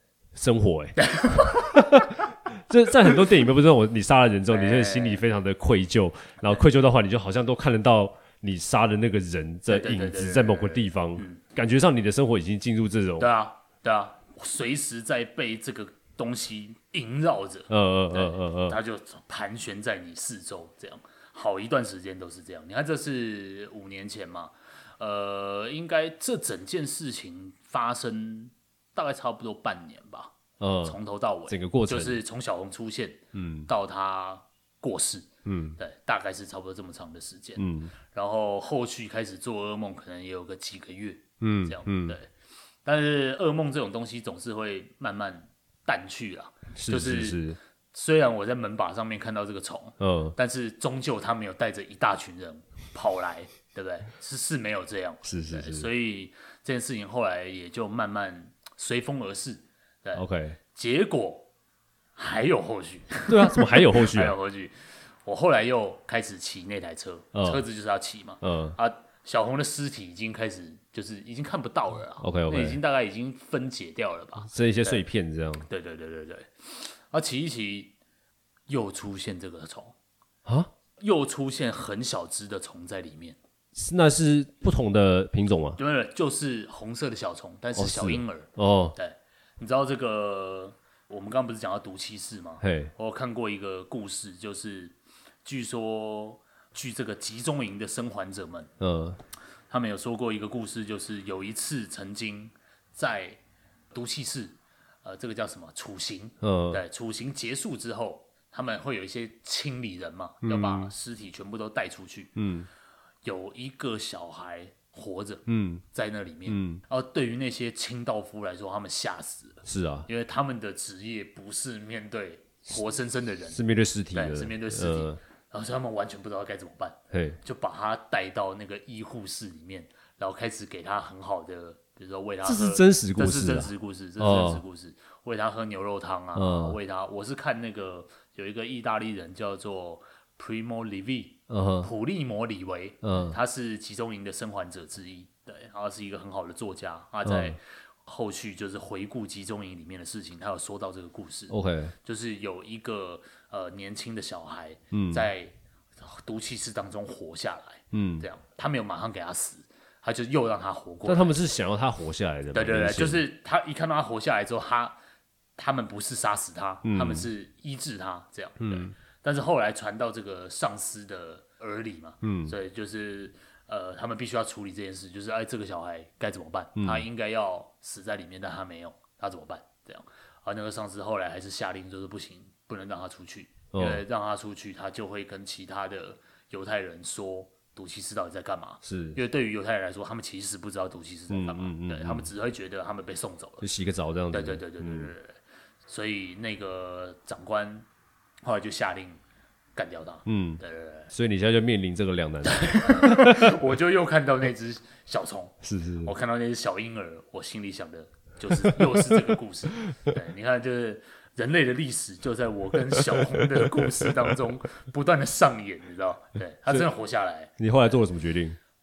生 活哎、欸。这在很多电影里面，不是那种你杀了人之后，你现在心里非常的愧疚，然后愧疚的话，你就好像都看得到你杀的那个人对的对对影对对嗯子在某个地方，感觉上你的生活已经进入这种对啊，对啊，我随时在被这个东西萦绕着，呃呃呃呃呃，它就盘旋在你四周，这样好一段时间都是这样。你看，这是五年前嘛，呃，应该这整件事情发生大概差不多半年吧，呃从头到尾，整个过程就是从小红出现，嗯，到他过世，嗯，对，大概是差不多这么长的时间，嗯，然后后续开始做噩梦，可能也有个几个月，嗯这样，嗯对。但是噩梦这种东西总是会慢慢淡去啦，是就是是是，虽然我在门把上面看到这个虫，嗯但是终究他没有带着一大群人跑来，对不对？是是没有这样，是是对是所以这件事情后来也就慢慢随风而逝。对， ，OK，结果还有后续，对啊，怎么还有后 续还啊有？后续。我后来又开始骑那台车，嗯车子就是要骑嘛。嗯啊，小红的尸体已经开始就是已经看不到了啦哦 OK，OK 嗯那已经大概已经分解掉了吧？这一些碎片这样对对对对对。啊，骑一骑又出现这个虫。啊？又出现很小只的虫在里面，是那是不同的品种吗？对不对？就是红色的小虫，但是哦小是婴儿。哦，对，你知道这个？我们刚刚不是讲到毒气室吗？嘿，我有看过一个故事，就是据说，据这个集中营的生还者们，嗯他们有说过一个故事，就是有一次曾经在毒气室，呃，这个叫什么处刑？嗯对，处刑结束之后，他们会有一些清理人嘛，要把尸体全部都带出去。嗯有一个小孩活着嗯，在那里面，嗯然后对于那些清道夫来说，他们吓死了，是啊，因为他们的职业不是面对活生生的人，是面对尸体的，对是面对尸体呃然后所以他们完全不知道该怎么办，嘿，就把他带到那个医护室里面，然后开始给他很好的，比如说喂他喝，这是真实故这是事真啊。实故事，这是哦真实故事，喂他喝牛肉汤啊，嗯喂他，我是看那个有一个意大利人叫做 Primo Levi 嗯哼，普利摩里维，嗯他是集中营的生还者之一，对，他是一个很好的作家，他在嗯后续就是回顾集中营里面的事情，他有说到这个故事， ，OK，就是有一个呃年轻的小孩嗯在毒气室当中活下来，嗯，这样他没有马上给他死，他就又让他活过但来，他们是想要他活下来的嘛，对对明对，显就是他一看到他活下来之后，他他们不是杀死他，他们是医治他这样，嗯对。但是后来传到这个上司的耳里嘛，嗯，所以就是呃，嗯他们必须要处理这件事，就是哎，这个小孩该怎么办？他应该要死在里面，但他没有，他怎么办？这样，啊，那个上司后来还是下令，就是不行，不能让他出去，因哦为让他出去，他就会跟其他的犹太人说毒气师到底在干嘛。是因为对于犹太人来说，他们其实不知道毒气师在干嘛，嗯嗯嗯对他们只会觉得他们被送走了。就洗个澡这样子。对对对对对嗯对对对。所以那个长官后来就下令干掉他。嗯，对对对所以你现在就面临这个两难，对， 我就又看到那只小虫，是是是，我看到那只小婴儿，我心里想的就是又是这个故 事。对，你看，就是人类的历史就在我跟小红的故事当中不断的上演，你知道？对，他真的活下来。你后来做了什么决定